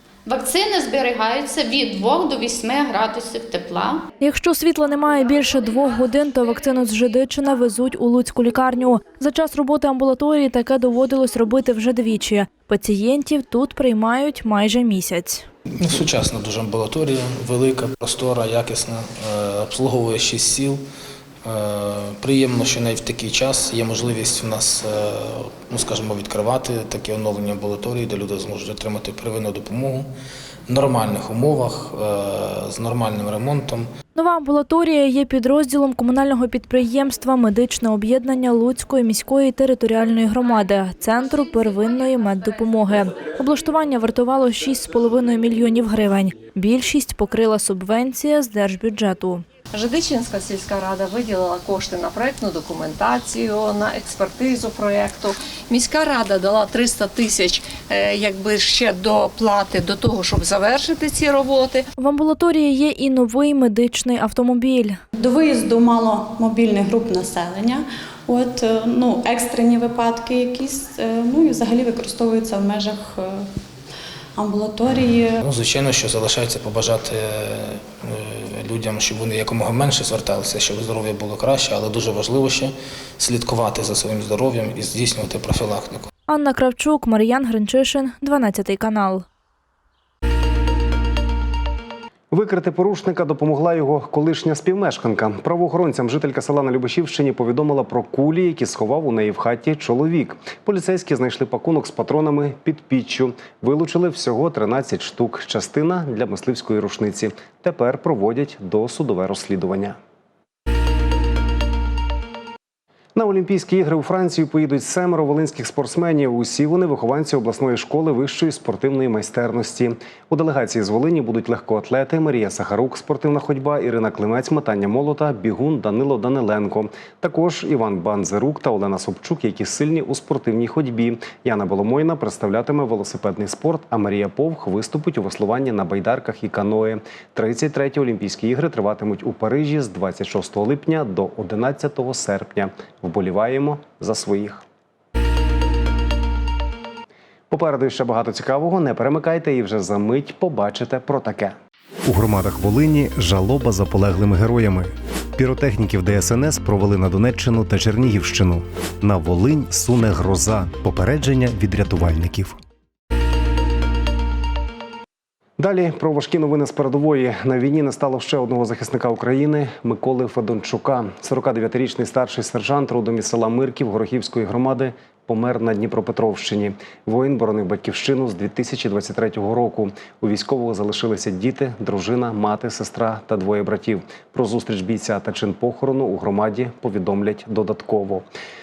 Вакцини зберігаються від 2 до 8 градусів тепла. Якщо світла немає більше двох годин, то вакцину з Жидичина везуть у Луцьку лікарню. За час роботи амбулаторії таке доводилось робити вже двічі. Пацієнтів тут приймають майже місяць. Ну, Сучасна дуже амбулаторія, велика, простора, якісна, е, обслуговує шість сіл. Е, Приємно, що навіть в такий час є можливість в нас, е, ну скажімо, відкривати такі оновлені амбулаторії, де люди зможуть отримати первинну допомогу в нормальних умовах, е, з нормальним ремонтом. Нова амбулаторія є підрозділом комунального підприємства Медичне об'єднання Луцької міської територіальної громади центру первинної меддопомоги. Облаштування вартувало 6,5 мільйонів гривень. Більшість покрила субвенція з держбюджету. Жидичинська сільська рада виділила кошти на проектну документацію, на експертизу проекту. Міська рада дала 300 тисяч, е, якби ще до плати до того, щоб завершити ці роботи. В амбулаторії є і новий медичний автомобіль. До виїзду мало мобільних груп населення. От е, ну екстрені випадки якісь, е, ну і взагалі використовуються в межах амбулаторії. Ну, звичайно, що залишається побажати людям, щоб вони якомога менше зверталися, щоб здоров'я було краще, але дуже важливо ще слідкувати за своїм здоров'ям і здійснювати профілактику. Анна Кравчук, Мар'ян Гринчишин, 12 канал. Викрити порушника допомогла його колишня співмешканка. Правоохоронцям жителька села на Любешівщині повідомила про кулі, які сховав у неї в хаті чоловік. Поліцейські знайшли пакунок з патронами під піччю. Вилучили всього 13 штук. Частина для мисливської рушниці. Тепер проводять досудове розслідування. На Олімпійські ігри у Францію поїдуть семеро волинських спортсменів. Усі вони вихованці обласної школи вищої спортивної майстерності. У делегації з Волині будуть легкоатлети Марія Сахарук, спортивна ходьба, Ірина Климець, метання молота, бігун Данило Даниленко. Також Іван Банзерук та Олена Собчук, які сильні у спортивній ходьбі. Яна Боломойна представлятиме велосипедний спорт, а Марія Повх виступить у веслуванні на байдарках і каное. 33-ті Олімпійські ігри триватимуть у Парижі з 26 липня до 11 серпня. Вболіваємо за своїх. Попереду ще багато цікавого. Не перемикайте і вже за мить побачите про таке. У громадах Волині жалоба за полеглими героями. Піротехніків ДСНС провели на Донеччину та Чернігівщину. На Волинь суне гроза. Попередження від рятувальників. Далі про важкі новини з передової на війні не стало ще одного захисника України Миколи Федончука. 49-річний старший сержант родом із села Мирків Горохівської громади помер на Дніпропетровщині. Воїн боронив батьківщину з 2023 року. У військового залишилися діти, дружина, мати, сестра та двоє братів. Про зустріч бійця та чин похорону у громаді повідомлять додатково.